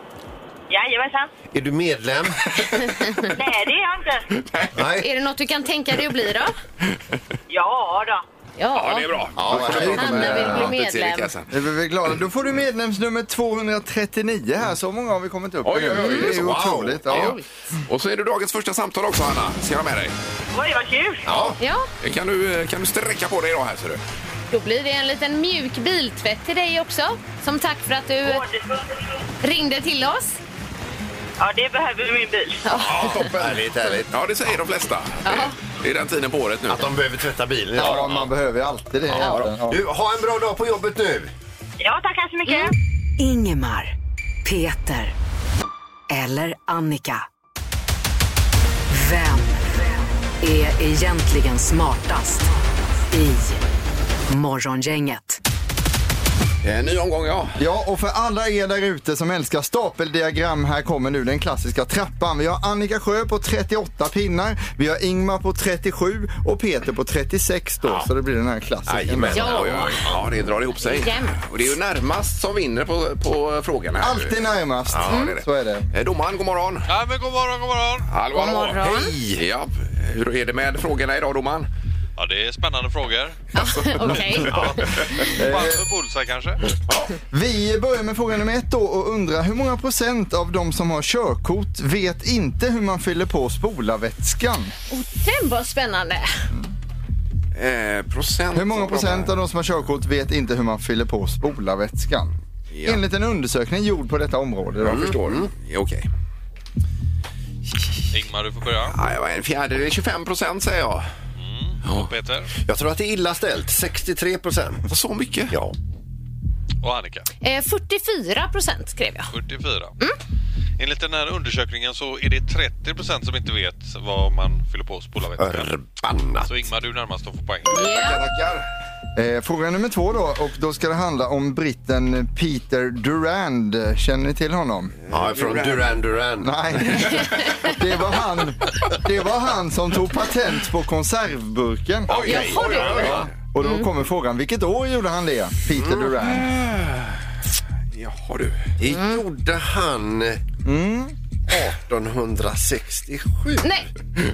Jajamensan! Är du medlem? Nej, det är jag inte. Nej. Är det något du kan tänka dig att bli då? Ja, då. Ja, det är bra. Ja, vad härligt. Hanna vill bli Ja, till medlem. kassan. Det är vi glada. Då får du medlemsnummer 239 här. Så många har vi kommit upp i Oj, oj, oj. nu. Det är ju Wow. otroligt. Ja. Ja. Och så är det dagens första samtal också, Anna. Ser jag med dig? Oj, vad kul! Ja. Ja, Kan du, eh, kan du sträcka på dig idag här, ser du? då blir det en liten mjuk biltvätt till dig också. Som tack för att du ringde till oss. Ja, det behöver min bil. Ja, toppen. Härligt, härligt. Ja, det säger de flesta. Det- Det är den tiden på året nu. Att de behöver tvätta bilen Ja, idag. man behöver ju alltid det. egentligen. Ja. Du, ha en bra dag på jobbet nu. Ja, tackar så mycket. Mm. Ingemar, Peter eller Annika. Vem är egentligen smartast i Morgongänget? Eh, Ny omgång, ja. Ja, och för alla er där ute som älskar stapeldiagram, här kommer nu den klassiska trappan. Vi har Annika Sjö på 38 pinnar, vi har Ingmar på 37 och Peter på 36 då, så det blir den här klassikern. Jajamän. Ja. Oj, oj, oj. ja, det drar ihop sig. Jämnt. Och det är ju närmast som vinner på, på frågan här. Alltid närmast, Mm. Ja, det är det. så är det. Eh, Domaren, god morgon. Ja, men god morgon, god morgon. Hallå, hallå. God morgon. Hej. Ja, hur är det med frågorna idag, domaren? Ja, det är spännande frågor. Okej. Varför bullseye kanske? Vi börjar med fråga nummer ett då och undrar hur många procent av de som har körkort vet inte hur man fyller på spolarvätskan? Den var spännande. Eh, procent. Hur många procent av de som har körkort vet inte hur man fyller på spolarvätskan? Ja. Enligt en undersökning gjord på detta område. Då. Jag förstår. Mm. Okej. Ingmar, du får börja. Ja, vad är det? Fjärdedel? 25 procent säger jag. Och Peter Jag tror att det är illa ställt. 63 procent. Så mycket? Ja. och Annika. Eh, 44 procent skrev jag. 44. Enligt den här undersökningen så är det 30 procent som inte vet vad man fyller på spolarvätskan. Förbannat. Så Ingmar, du är närmast att få poäng. Tackar, tackar. Eh, fråga nummer två då och då ska det handla om britten Peter Durand. Känner ni till honom? Ja, från Duran Duran. Nej. Det var han, det var han som tog patent på konservburken. Oj, Jaha, oj, oj, oj. Och då kommer frågan, vilket år gjorde han det? Peter Durand. Jaha du. Det gjorde han 1867. Nej,